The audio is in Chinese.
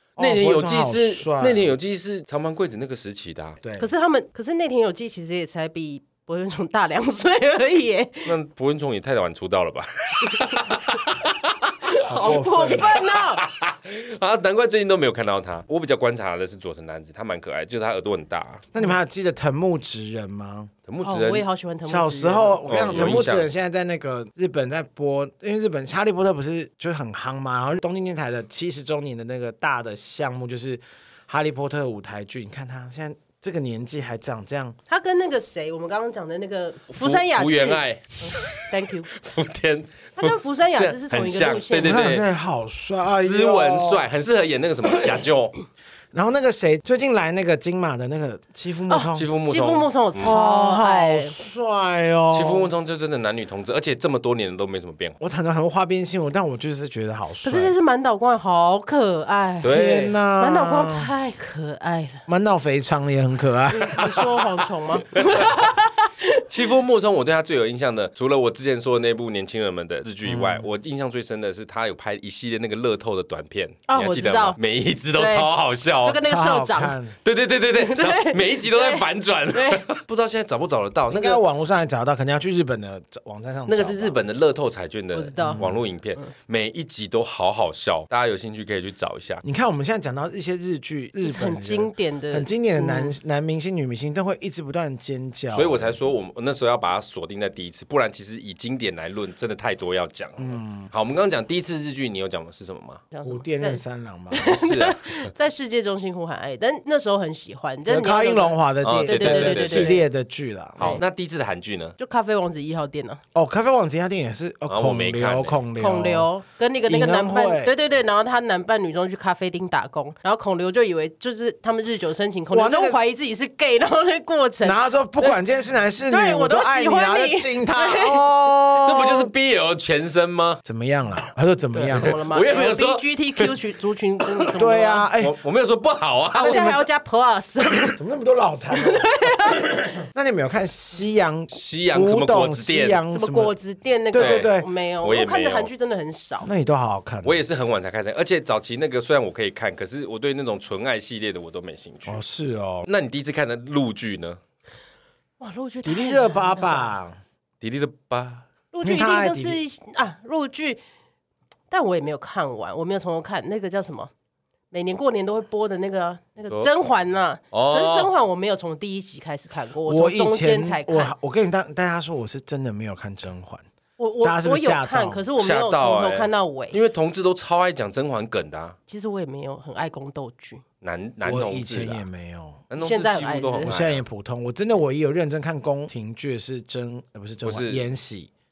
那点有记哦博元是崇好帅那点有记是长盘贵子那个时期的啊。对，可是他们，可是内田有纪其实也才比博元崇大两岁而已耶，那博文崇也太晚出道了吧？好好过分啊！ 啊，难怪最近都没有看到他。我比较观察的是佐藤男子，他蛮可爱，就是他耳朵很大。啊那你们还有记得藤木直人吗？藤木直哦，人我也好喜欢藤木直人小时候，我跟你哦讲，有藤木印直象人现在在那个日本在播，因为日本《哈利波特》不是就是很夯嘛，然后东京电台的七十周年的那个大的项目就是《哈利波特》舞台剧，你看他现在这个年纪还长这样，他跟那个谁，我们刚刚讲的那个福福山雅福治原爱、 ，Thank you，福田他跟福山雅治是同一个路对线你很吗。看他像现在好帅，哎呦哦斯文。帅，很适合演那个什么 假舅然后那个谁，最近来那个金马的那个欺负木通，欺负木欺负木冲。松哦，我超好爱，帅哦，欺负木冲就真的男女同志，而且这么多年都没什么变化。我坦白很多花边新闻，但我就是觉得好可帅。是这是满岛光，好可爱。对天哪，满岛光太可爱了。满脑肥肠的也很可爱。你说蝗虫吗？欺负木冲，我对他最有印象的，除了我之前说的那部年轻人们的日剧以嗯外，我印象最深的是他有拍一系列那个乐透的短片，哦你还记得我知道吗？每一支都对超好笑，就跟那个超好社长，看，对对对对 对，对然后每一集都在反转，对 不知道现在找不找得到那应该个。网络上还找得到，可能要去日本的网站上。那个是日，本的乐透彩券的我知道嗯网络影片，每一集都好好笑，大家有兴趣可以去找一下。你看我们现在讲到一些日剧，日本人很经典的，很经典的男男明星、女明星都会一直不断尖叫，所以我才说，我们我那时候要把它锁定在第一次，不然其实以经典来论，真的太多要讲。嗯，好，我们刚刚讲第一次日剧，你有讲的是什么 吗？这样子古吗殿在任三郎 嘛，是啊，在世界中心呼喊爱，但那时候很喜欢。但就是 是你要靠怎英么龙华的哦电对对对对对系列的剧啦。好，那第一次的韩剧呢？就咖啡王子一号店啊，哦，咖啡王子一家店也是哦，啊我孔没看欸刘孔刘孔。刘跟那个那个尹恩男惠伴，对对对，然后他男扮女装去咖啡厅打工，然后孔刘就以为就是他们日久生情，孔哇刘那个都怀疑自己是 gay，然后那过程然后说不管今天是男是女，对我都都爱喜欢然后你就亲他 哦，这不就是 BL 前身吗？怎么样啦？ 他说怎么对样啊怎？么了吗？我也没有说 B G T Q 群族群，跟你怎么了对啊，，哎，我我没有说不好啊，而且我还要加 plus，怎么那么多老坛、哦 那你们有看西洋西洋什古么果董子西店？洋什么果？子店那个，对对对没有，我也没有看的韩剧真的很少。那你都好好看。我也是很晚才开始，而且早期那个虽然我可以看，可是我对那种纯爱系列的我都没兴趣。哦，是哦，那你第一次看的陆剧呢？哇，陆剧迪丽太热难巴了，吧？迪丽的吧？陆剧一你看定爱都迪是啊，陆剧，但我也没有看完，我没有从头看那个叫什么，每年过年都会播的那个啊那个说《甄嬛》呐。可是《甄哦，嬛》我没有从第一集开始看过，我从以中前间才看。我我跟你大大家说，我是真的没有看《甄嬛》，我我大家是不我是有吓到看，可是我没吓有从到头欸看到尾。因为同志都超爱讲甄嬛梗的、啊，其实我也没有很爱宫斗剧，男男我以同志前也啊，没有。男同志几乎都很爱啊、我现在也普通，我真的我也有认真看宫廷剧，是甄呃不是甄不是嬛，延禧，